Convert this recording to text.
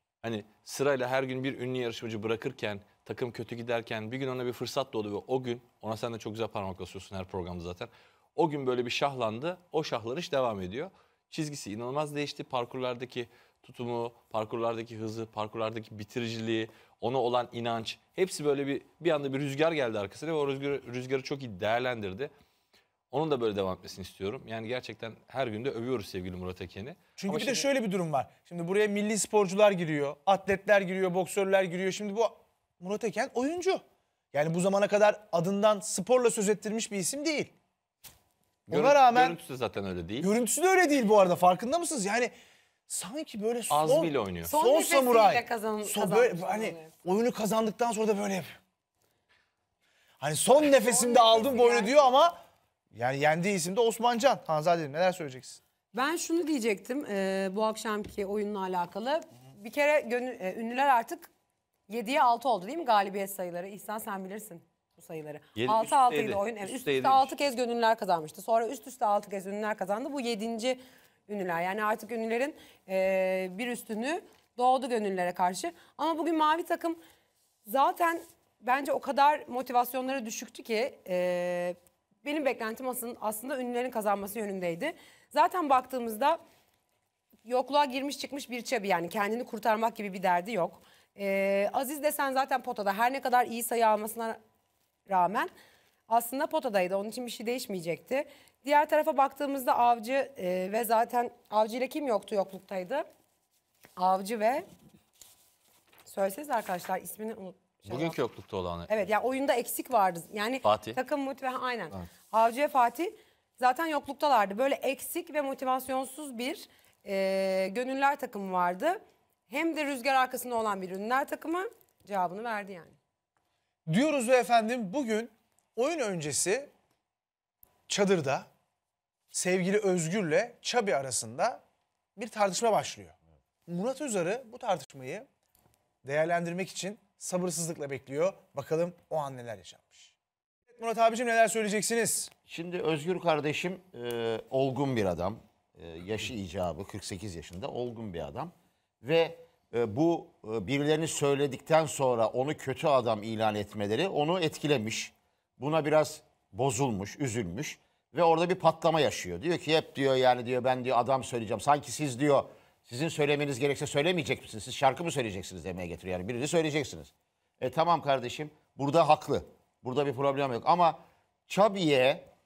Hani sırayla her gün bir ünlü yarışmacı bırakırken, takım kötü giderken bir gün ona bir fırsat doğdu ve o gün, ona sen de çok güzel parmak basıyorsun her programda zaten. O gün böyle bir şahlandı, o şahlanış devam ediyor. Çizgisi inanılmaz değişti. Parkurlardaki tutumu, parkurlardaki hızı, parkurlardaki bitiriciliği, ona olan inanç. Hepsi böyle bir bir anda bir rüzgar geldi arkasına ve o rüzgarı, rüzgarı çok iyi değerlendirdi. Onun da böyle devam etmesini istiyorum. Yani gerçekten her gün de övüyoruz sevgili Murat Eken'i. Çünkü Ama bir de şimdi- şöyle bir durum var. Şimdi buraya milli sporcular giriyor, atletler giriyor, boksörler giriyor. Şimdi bu Murat Eken oyuncu. Yani bu zamana kadar adından sporla söz ettirmiş bir isim değil. Ona Görüntü- rağmen Görüntüsü de zaten öyle değil. görüntüsü de öyle değil bu arada. Farkında mısınız? Yani sanki böyle son, Azmiyle oynuyor. Son Son, nefesiyle samuray. kazan- Son kazanmış böyle, oluyor. hani oyunu kazandıktan sonra da böyle yapıyor. Hani son nefesimde aldım bu oyunu yani. diyor ama yani yendiği isim de Osmancan. Hanzade'nin neler söyleyeceksin? Ben şunu diyecektim e, bu akşamki oyunla alakalı. Bir kere gönül, e, ünlüler artık 7'ye 6 oldu değil mi galibiyet sayıları? İhsan sen bilirsin bu sayıları. Yedi- 6 6 üstteydi. idi oyun. Evet, üst üste Üstteydi. 6 kez gönüllüler kazanmıştı. Sonra üst üste 6 kez ünlüler kazandı. Bu 7. ünlüler. Yani artık ünlülerin e, bir üstünü doğdu gönüllülere karşı. Ama bugün mavi takım zaten bence o kadar motivasyonları düşüktü ki e, benim beklentim aslında, aslında ünlülerin kazanması yönündeydi. Zaten baktığımızda yokluğa girmiş çıkmış bir çabi yani kendini kurtarmak gibi bir derdi yok. Ee, Aziz desen zaten potada her ne kadar iyi sayı almasına rağmen aslında potadaydı. Onun için bir şey değişmeyecekti. Diğer tarafa baktığımızda Avcı e, ve zaten Avcı ile kim yoktu yokluktaydı? Avcı ve söyleseniz arkadaşlar ismini unut. şey Bugünkü yoklukta olanı. Evet yani oyunda eksik vardı. Yani Fatih. takım motive aynen. Avcı ve Fatih zaten yokluktalardı. Böyle eksik ve motivasyonsuz bir e, gönüller takımı vardı. Hem de rüzgar arkasında olan bir ünlüler takımı cevabını verdi yani. Diyoruz ve efendim bugün oyun öncesi çadırda sevgili Özgür'le Çabi arasında bir tartışma başlıyor. Murat Özarı bu tartışmayı değerlendirmek için sabırsızlıkla bekliyor. Bakalım o an neler yaşanmış. Murat abicim neler söyleyeceksiniz? Şimdi Özgür kardeşim e, olgun bir adam. E, yaşı icabı 48 yaşında olgun bir adam. Ve bu e, birilerini söyledikten sonra onu kötü adam ilan etmeleri onu etkilemiş. Buna biraz bozulmuş, üzülmüş. Ve orada bir patlama yaşıyor. Diyor ki hep diyor yani diyor ben diyor adam söyleyeceğim. Sanki siz diyor sizin söylemeniz gerekse söylemeyecek misiniz? Siz şarkı mı söyleyeceksiniz demeye getiriyor. Yani birini söyleyeceksiniz. E tamam kardeşim burada haklı. Burada bir problem yok. Ama Çabi'ye